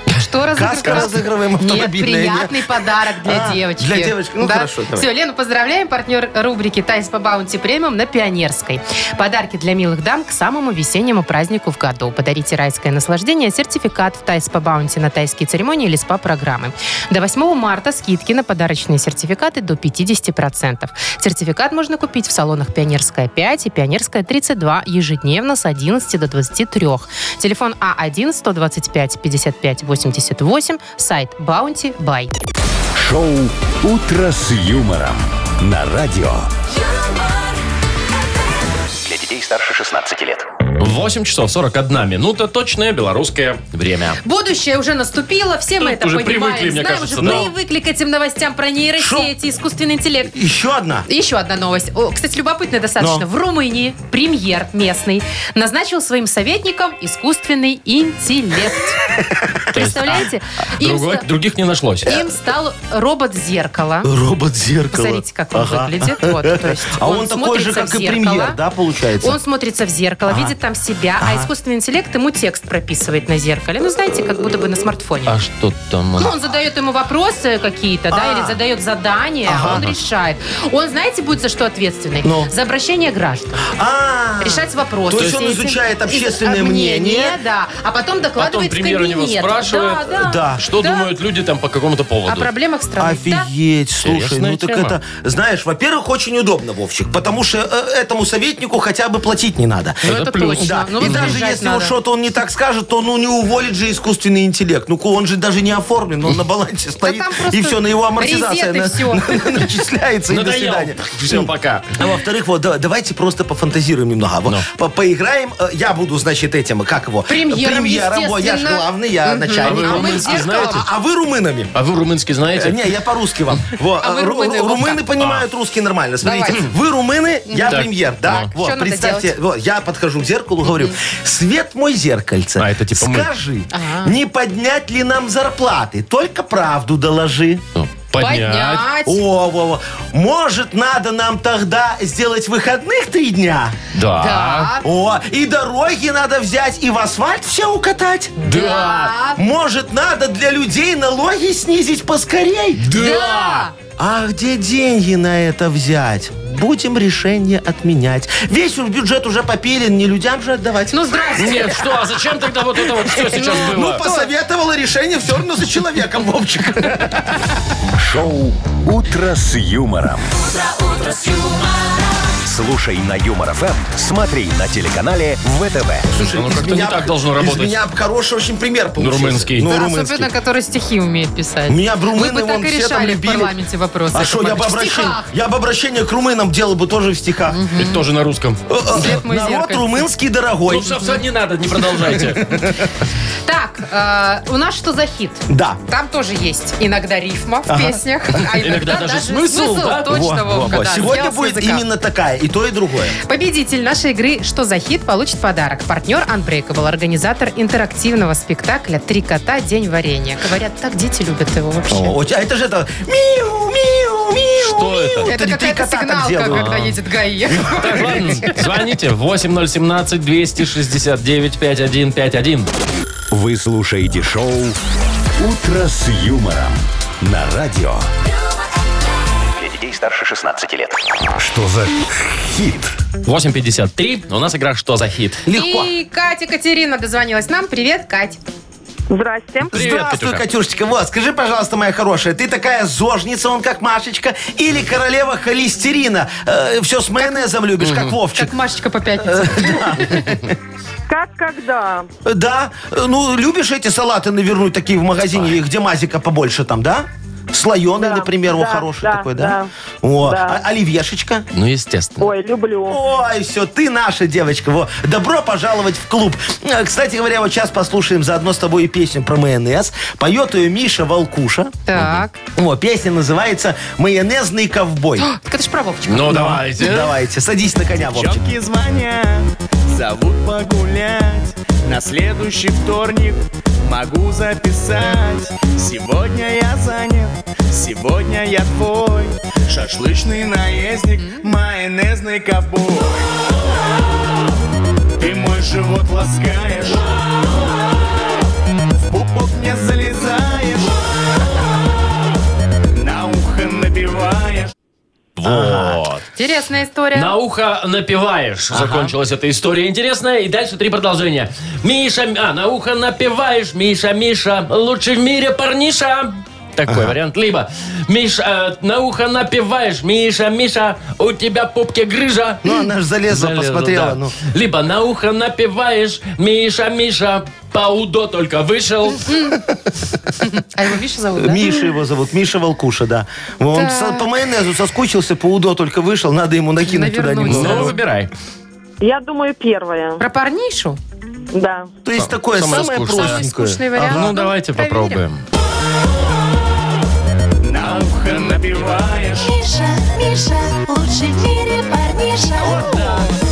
Что Каска разыгрываем Нет, автомобильная. приятный подарок для А, девочки. для девочки. Ну, хорошо, давай. Все, Лену поздравляем, партнер рубрики «Тайс по баунти премиум» на Пионерской. Подарки для милых дам к самому весеннему празднику в году. Подарите райское наслаждение, сертификат в «Тайс по баунти» на тайские церемонии или СПА-программы. До 8 марта скидки на подарочные сертификаты до 50%. Сертификат можно купить в салонах «Пионерская 5» и «Пионерская 32» ежедневно с 11 до 23. Телефон А А1-125-55-88, сайт Баунти Бай. Шоу «Утро с юмором» на радио. Для детей старше 16 лет. 8 часов 41 минута. Точное белорусское время. Будущее уже наступило, все мы Ну, это уже понимаем. привыкли, мне Знаем, кажется, уже да. привыкли к этим новостям про нейросети, искусственный интеллект. Еще одна. Еще одна новость. О, кстати, любопытная достаточно. Но. В Румынии премьер местный назначил своим советником искусственный интеллект. Представляете? А, Им Другой- ста- других не нашлось. Э. им стал робот-зеркало. Робот-зеркало. Посмотрите, как он выглядит. Вот, то есть А он, такой же, смотрится как в и зеркало. премьер, да, получается? Он смотрится в зеркало, Ага. видит там себя, а Ага. искусственный интеллект ему текст прописывает на зеркале. Ну, знаете, как будто бы на смартфоне. А что там? Ну, он задает ему вопросы какие-то, да, А. или задает задания, а он решает. Он, знаете, будет за что ответственный? Ну. За обращение граждан. А, Решать вопросы. То есть он все эти. изучает И- общественное а, мнение. Да, а потом докладывает в премьер у кабинет. него спрашивает. Да, да. да. А Что Да. думают люди там по какому-то О поводу? проблемах страны. Да. Офигеть, слушай, Интересная ну так тема. это, знаешь, во-первых, очень удобно, Вовчик, потому что э, этому советнику хотя бы платить не надо. Ну, Это это плюс. точно. Да, Ну, и вот даже приезжать если надо. уж что-то он не так скажет, то ну не уволит же искусственный интеллект. Ну он же даже не оформлен, он на балансе стоит, там просто и все, на его амортизация резеты на- всё. на- начисляется, и до Надоел. свидания. Все, пока. А во-вторых, вот да- давайте просто пофантазируем немного. Ну. Вот, по- Поиграем. Э, Я буду, значит, этим, как его? Премьером, вот, я же естественно. главный, я А вы начальник. румынский зеркало. знаете? А а вы румынами. А вы румынский Э, знаете? Не, я по-русски вам. Во, А вы э, ру- румыны, ру- Вовка? румыны понимают русский нормально. Смотрите, Давайте. вы румыны, я Так, премьер. Да, ну. вот, Что надо представьте, вот, я подхожу к зеркалу, говорю, свет мой зеркальце, А, это типа мы. скажи, Ага. не поднять ли нам зарплаты, только правду доложи. Ну, Поднять. Поднять. О, во, во. может, надо нам тогда сделать выходных три дня? Да. Да. О, и дороги надо взять, и в асфальт все укатать. Да. Может, надо для людей налоги снизить поскорей? Да. А где деньги на это взять? Будем решение отменять. Весь уж бюджет уже попилен, не людям же отдавать. Ну, здрасте. Нет, что, а зачем тогда вот это вот все сейчас Ну, было? посоветовала решение все равно за человеком, Вовчик. Шоу «Утро с юмором». Слушай на Юмор ФМ, смотри на телеканале ВТВ. Слушай, ну из как-то не меня- так должно работать. Из меня хороший очень пример получился. Румынский. Ну, Да, румынский. особенно, который стихи умеет писать. У меня бы Мы румыны, бы так вон, и все там решали в любили. парламенте вопросы. А что, я бы Яков Маркович. В обращение, стихах. я бы обращение к румынам делал бы тоже в стихах. Это тоже на русском. Э, э, Свет мой Народ зеркальце. румынский дорогой. Ну, все, все, не надо, не продолжайте. Так, э, у нас что за хит? Да. Там тоже есть иногда рифма в песнях, а Иногда даже смысл, да? Точно, Во, во, Вовка, во. да, Сегодня взял с будет языка. именно такая, и то, и другое. Победитель нашей игры «Что за хит» получит подарок. Партнер Unbreakable, организатор интерактивного спектакля «Три кота. День варенья». Говорят, так дети любят его вообще. О, а это же это... Миу, миу, миу, Что миу. это? Это Три какая-то кота так А. сигналка, делают. когда едет ГАИ. Так, ладно, звоните 8017-269-5151. Вы слушаете шоу «Утро с юмором» на радио. Для детей старше 16 лет. А Что за хит? 8.53. У нас игра «Что за хит?» Легко. И Катя Катерина дозвонилась нам. Привет, Кать. Здрасте. Привет, Здравствуй, Катюша. Катюшечка. Вот, скажи, пожалуйста, моя хорошая, ты такая зожница, он как Машечка, или королева холестерина? все с майонезом любишь, как Вовчик. Как Машечка по пятницам. Как когда? Э, Да, Э, ну, любишь эти салаты навернуть такие в магазине, где мазика побольше там, да? Слоеный, Да, например, о, да, хороший да, такой, да? да, О, да. а- оливьешечка? Ну, естественно. Ой, люблю. Ой, все, ты наша девочка. Во, добро пожаловать в клуб. Э, Кстати говоря, вот сейчас послушаем заодно с тобой и песню про майонез. Поет ее Миша Волкуша. Так. О, песня называется «Майонезный ковбой». Так это ж про Вовчика. Ну, Ну, давайте. Давайте, садись на коня, Вовчик. Девчонки звонят, зовут погулять. На следующий вторник могу записать. Сегодня я занят, сегодня я твой. Шашлычный наездник, майонезный ковбой. Ты мой живот ласкаешь, в пупок мне залезаешь, на ухо набиваешь. Вот. Интересная история. На ухо напиваешь. Закончилась эта история интересная. И дальше три продолжения. Миша, а, на ухо напиваешь, Миша, Миша, лучший в мире парниша. Такой вариант. Либо Миша, э, на ухо напиваешь, Миша, Миша, у тебя пупки грыжа. Ну, она же залезла, Залезла, посмотрела. да. ну. Либо на ухо напиваешь, Миша, Миша, по УДО только вышел. А его Миша зовут, да? Миша его зовут, Миша Волкуша, да. Он Так. со- по майонезу соскучился, по УДО только вышел, надо ему накинуть туда Навернуть. немного. Ну, выбирай. Я думаю, первое. Про парнишу? Да. То есть такое Ну, самое самое, скучное. Самый простенькое. скучный вариант. Ну, давайте проверим. попробуем. На ухо набиваешь. Миша, Миша, лучший в мире парниша.